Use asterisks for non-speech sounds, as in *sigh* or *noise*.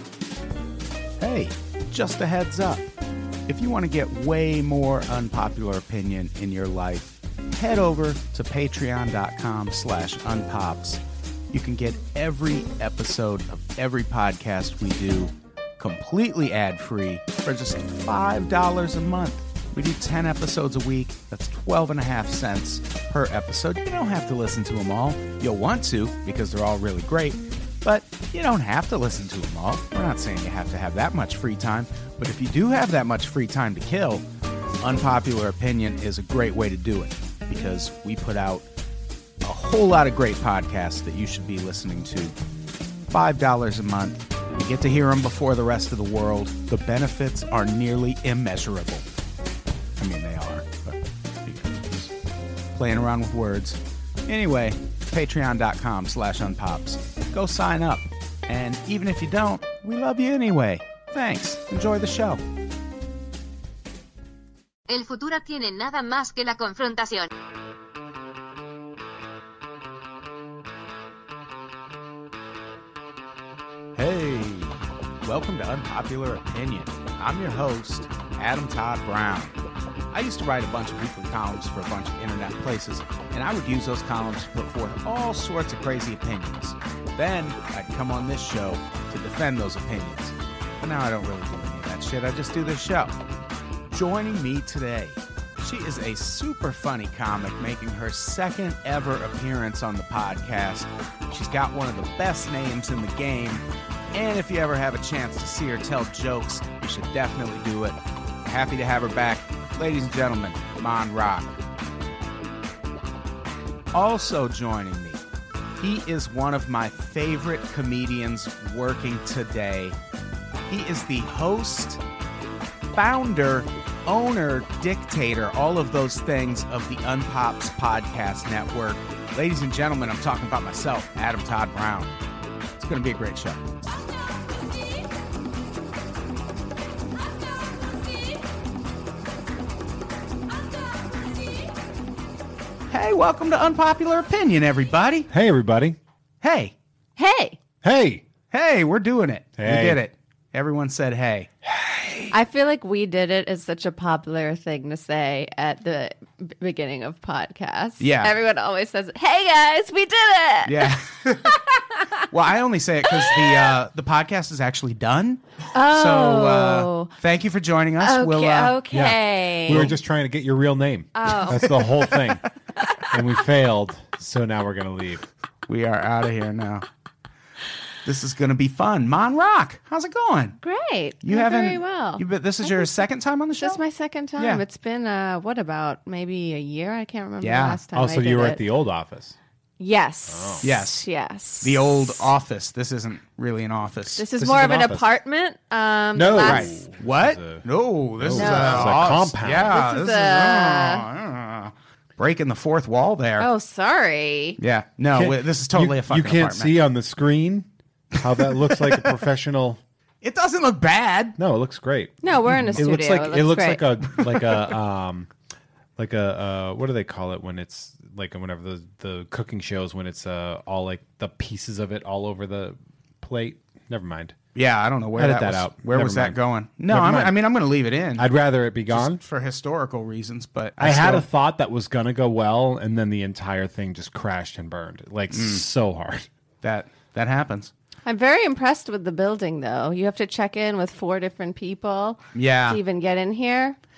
Hey, just a heads up. If you want to get way more unpopular opinion in your life, head over to patreon.com slash unpops. You can get every episode of every podcast we do completely ad-free for just $5 a month. We do 10 episodes a week. That's 12 and a half cents per episode. You don't have to listen to them all. You'll want to because they're all really great. But you don't have to listen to them all. We're not saying you have to have that much free time, but if you do have that much free time to kill, unpopular opinion is a great way to do it because we put out a whole lot of great podcasts that you should be listening to. $5 a month. You get to hear them before the rest of the world. The benefits are nearly immeasurable. I mean, they are, but you know, just playing around with words. Anyway, patreon.com slash unpops. Go sign up. And even if you don't, we love you anyway. Thanks. Enjoy the show. El futuro tiene nada más que la confrontación. Hey, welcome to Unpopular Opinion. I'm your host, Adam Todd Brown. I used to write a bunch of weekly columns for a bunch of internet places, and I would use those columns to put forth all sorts of crazy opinions. Then I'd come on this show to defend those opinions. But now I don't really do any of that shit, I just do this show. Joining me today, she is a super funny comic making her second ever appearance on the podcast. She's got one of the best names in the game. And if you ever have a chance to see her tell jokes, you should definitely do it. Happy to have her back. Ladies and gentlemen, Mon Rock. Also joining me, he is one of my favorite comedians working today. He is the host founder, owner, dictator, all of those things of the Unpops Podcast Network. Ladies and gentlemen, I'm talking about myself, Adam Todd Brown. It's going to be a great show. Hey, welcome to Unpopular Opinion, everybody. Hey, everybody. Hey, Hey, Hey. hey, we're doing it. Hey. We did it. Everyone said hey. I feel like we did it is such a popular thing to say at the b- beginning of podcasts. Yeah. everyone always says, "Hey guys, we did it." Yeah. *laughs* well, I only say it because the uh, the podcast is actually done. Oh, So uh, thank you for joining us. okay, We'll, uh, okay. We were just trying to get your real name. Oh. That's the whole *laughs* thing. and we failed. So now we're going to leave. Oh, We are out of here now. This is going to be fun. Mon Rock, how's it going? great. You Did haven't. very well. You, but this is your second time on the show. This is my second time. Yeah. It's been uh, what about maybe a year? I can't remember Yeah. the last time. I Also, did you were it. at the Oh. old office. yes, Yes. yes. the old office. This isn't really an office. This is this more is of an an office. apartment. Um, No. last- right. What? is a- no, this is No. a, This is a office. compound. Yeah, This is uh, breaking the fourth wall there. Oh, sorry. Yeah, no, Can't- Oh, this is totally you, a fucking You can't apartment. see on the screen how that looks like *laughs* a professional. It doesn't look bad. No, it looks great. No, we're in a it studio. looks like it looks like great. a like *laughs* a um like a uh what do they call it when it's like whenever the the cooking shows when it's uh all like the pieces of it all over the plate. Never mind. Yeah, I don't know where Edit that, was. that out. Where Never was that mind. going? No, Never I'm, mind. I mean I'm going to leave it in I'd rather it be gone. for historical reasons, but I had still- a thought that was gonna go well, and then the entire thing just crashed and burned like so hard. that that happens. I'm very impressed with the building, though. You have to check in with four different people Yeah. to even get in here.